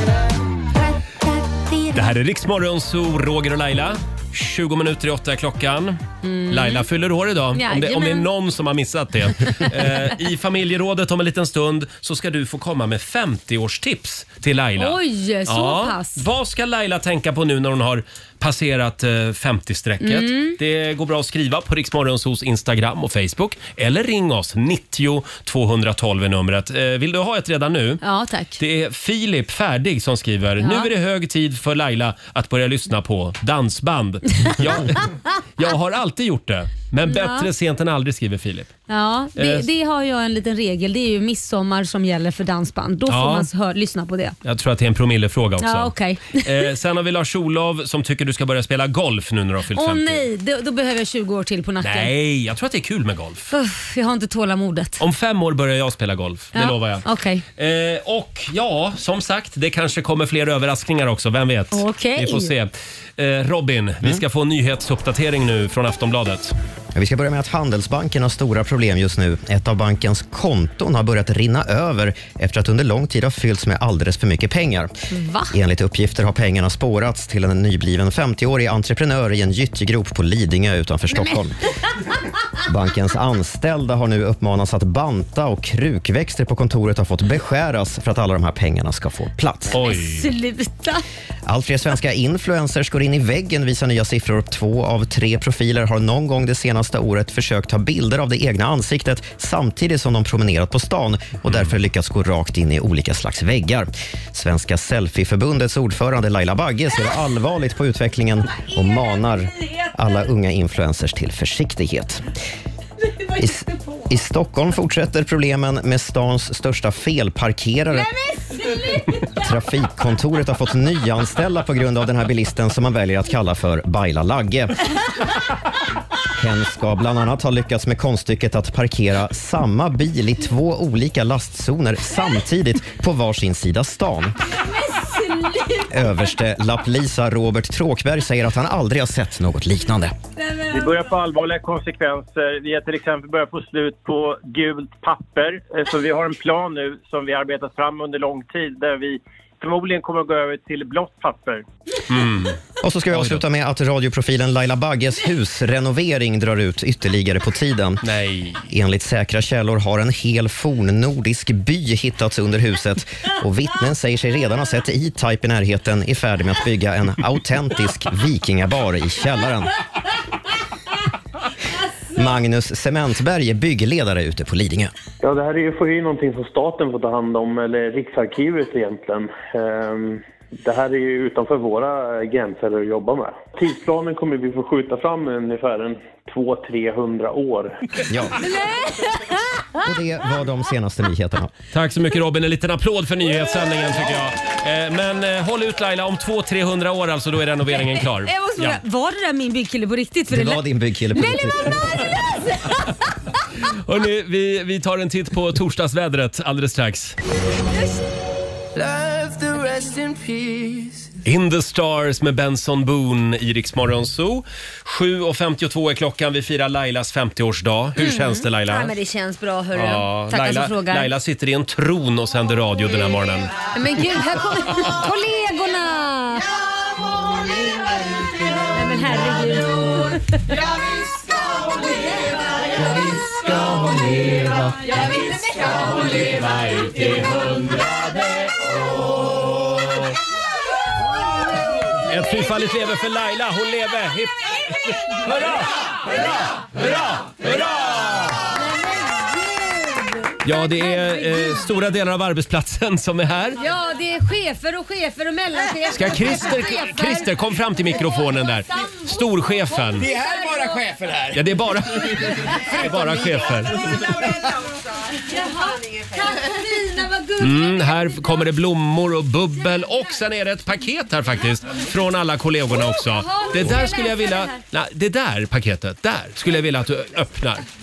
Det här är Riksmorgon Zoo, Roger och Laila. 20 minuter i åtta är klockan. Mm. Laila fyller år idag, om det, om det är Jajamän. någon som har missat det. eh, I familjerådet om en liten stund så ska du få komma med 50-årstips till Laila. Oj, så pass. Vad ska Laila tänka på nu när hon har passerat eh, 50-strecket? Mm. Det går bra att skriva på Riksmorgonsos Instagram och Facebook. Eller ring oss, 90 212 är numret. Eh, vill du ha ett redan nu? Ja, tack. Det är Filip Färdig som skriver. Ja. Nu är det hög tid för Laila att börja lyssna på dansband. Jag, jag har alltid gjort det, men Ja. bättre sent än aldrig skriver Filip. Ja, det, Eh, det har jag en liten regel. Det är ju midsommar som gäller för dansband. Då får Ja. man hör, lyssna på det. Jag tror att det är en promillefråga också. Ja, okej. eh, sen har vi Lars-Olov som tycker du ska börja spela golf nu när du har fyllt Åh 50. nej, då, då behöver jag 20 år till på nacken. Nej, jag tror att det är kul med golf. Uff, jag har inte tålamodet. Om fem år börjar jag spela golf, det Ja, lovar jag. Okej. Eh, och ja, som sagt, det kanske kommer fler överraskningar också. Vem vet? Okej. Vi får se. Eh, Robin, vi ska få en nyhetsuppdatering nu från Aftonbladet. Vi ska börja med att Handelsbanken har stora problem just nu. Ett av bankens konton har börjat rinna över efter att under lång tid ha fyllts med alldeles för mycket pengar. Va? Enligt uppgifter har pengarna spårats till en nybliven 50-årig entreprenör i en gyttjegrop på Lidingö utanför Stockholm. Bankens anställda har nu uppmanats att banta och krukväxter på kontoret har fått beskäras för att alla de här pengarna ska få plats. Sluta. Allt fler svenska influencers går in i väggen visar nya siffror. Två av tre profiler har någon gång det senaste året försökt ta bilder av det egna ansiktet samtidigt som de promenerat på stan och därför lyckats gå rakt in i olika slags väggar. Svenska Selfieförbundets ordförande Laila Bagge ser allvarligt på utvecklingen och manar alla unga influencers till försiktighet. I, I Stockholm fortsätter problemen med stans största felparkerare. Trafikkontoret har fått nyanställa på grund av den här bilisten som man väljer att kalla för Baila Lagge. Hen ska bland annat ha lyckats med konststycket att parkera samma bil i två olika lastzoner samtidigt på varsin sida stan. Överste lapplisa Robert Tråkberg säger att han aldrig har sett något liknande. Vi börjar få allvarliga konsekvenser. Vi har till exempel börjat få slut på gult papper. Eh, Så vi har en plan nu som vi arbetat fram under lång tid där vi förmodligen kommer att gå över till blått papper. Och så ska vi Oj då. avsluta med att radioprofilen Laila Bagges husrenovering drar ut ytterligare på tiden. Nej. Enligt säkra källor har en hel fornnordisk by hittats under huset och vittnen säger sig redan ha sett E-Type i närheten i färd med att bygga en autentisk vikingabar i källaren. Magnus Cementberg är byggledare ute på Lidingö. Ja, det här är ju, får ju någonting som staten får ta hand om, eller Riksarkivet egentligen. Ehm, Det här är ju utanför våra gränser att jobba med. Tidsplanen kommer vi få skjuta fram ungefär en 200-300 år. Ja. Och det var de senaste nyheterna. Tack så mycket Robin. En liten applåd för nyhetssändningen tycker jag. Eh, Men eh, håll ut Laila, om 200-300 år alltså, då är renoveringen klar. Jag måste fråga, var det där min byggkille på riktigt? Det var din byggkille på Nej, riktigt. det var Magnus! Hörrni, vi, vi tar en titt på torsdagsvädret alldeles strax. Love the rest in peace. In the Stars med Benson Boone i Rix Morgon Zoo. 7.52 är klockan. Vi firar Lailas 50-årsdag. Hur känns det Laila? Mm. Ja, men det känns bra hörru. Ja, Tackar Laila, som frågar. Laila sitter i en tron och sänder radio den här morgonen. Men gud, här kommer kollegorna! Nej men herregud. Ska hon leva, ja visst ska hon leva ut i hundrade år. Ett fyrfaldigt leve för Laila. Hon leve! Hipp. Hurra! Hurra! Hurra! Ja, det är eh, stora delar av arbetsplatsen som är här. Ja, det är chefer och chefer och mellanchefer. Ska Christer, Chefer. Christer, kom fram till mikrofonen där. Storchefen. Det är bara chefer här. Ja, det är bara, det är bara chefer. Jaha, Katarina vad gulligt. Mm, här kommer det blommor och bubbel och sen är det ett paket här faktiskt från alla kollegorna också. Det där skulle jag vilja... Nej, det där paketet, där skulle jag vilja att du öppnar.